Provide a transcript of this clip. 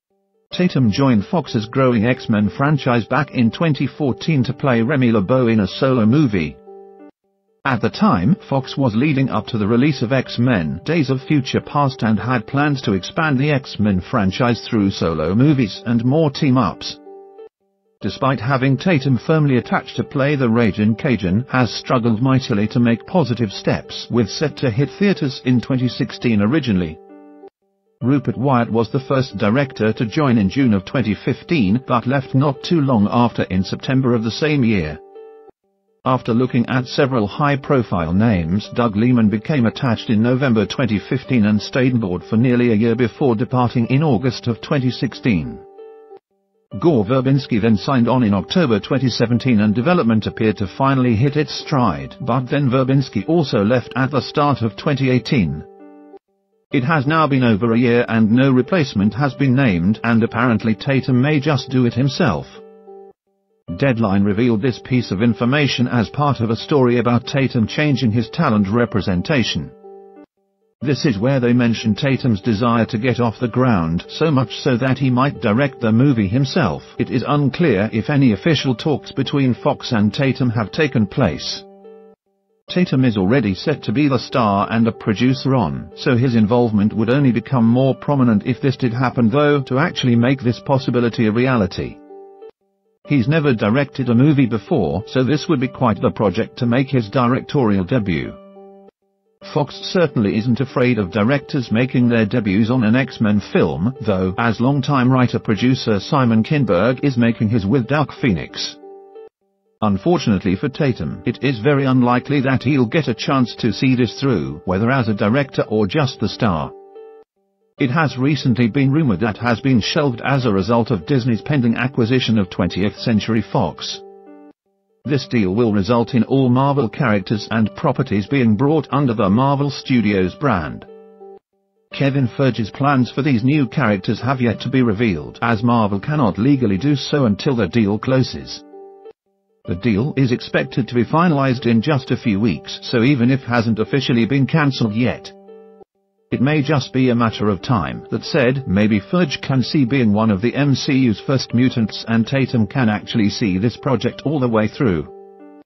Tatum joined Fox's growing X-Men franchise back in 2014 to play Remy LeBeau in a solo movie. At the time, Fox was leading up to the release of X-Men Days of Future Past and had plans to expand the X-Men franchise through solo movies and more team-ups. Despite having Tatum firmly attached to play the Raging Cajun, has struggled mightily to make positive steps with set to hit theaters in 2016 originally. Rupert Wyatt was the first director to join in June of 2015 but left not too long after in September of the same year. After looking at several high-profile names Doug Liman became attached in November 2015 and stayed on board for nearly a year before departing in August of 2016. Gore Verbinski then signed on in October 2017 and development appeared to finally hit its stride but then Verbinski also left at the start of 2018. It has now been over a year and no replacement has been named and apparently Tatum may just do it himself. Deadline revealed this piece of information as part of a story about Tatum changing his talent representation. This is where they mention Tatum's desire to get off the ground so much so that he might direct the movie himself. It is unclear if any official talks between Fox and Tatum have taken place. Tatum is already set to be the star and a producer on, so his involvement would only become more prominent if this did happen though to actually make this possibility a reality. He's never directed a movie before, so this would be quite the project to make his directorial debut. Fox certainly isn't afraid of directors making their debuts on an X-Men film, though, as longtime writer-producer Simon Kinberg is making his with Dark Phoenix. Unfortunately for Tatum, it is very unlikely that he'll get a chance to see this through, whether as a director or just the star. It has recently been rumored that has been shelved as a result of Disney's pending acquisition of 20th Century Fox. This deal will result in all Marvel characters and properties being brought under the Marvel Studios brand. Kevin Feige's plans for these new characters have yet to be revealed as Marvel cannot legally do so until the deal closes. The deal is expected to be finalized in just a few weeks so even if hasn't officially been cancelled yet, it may just be a matter of time. That said, maybe Feige can see being one of the MCU's first mutants and Tatum can actually see this project all the way through.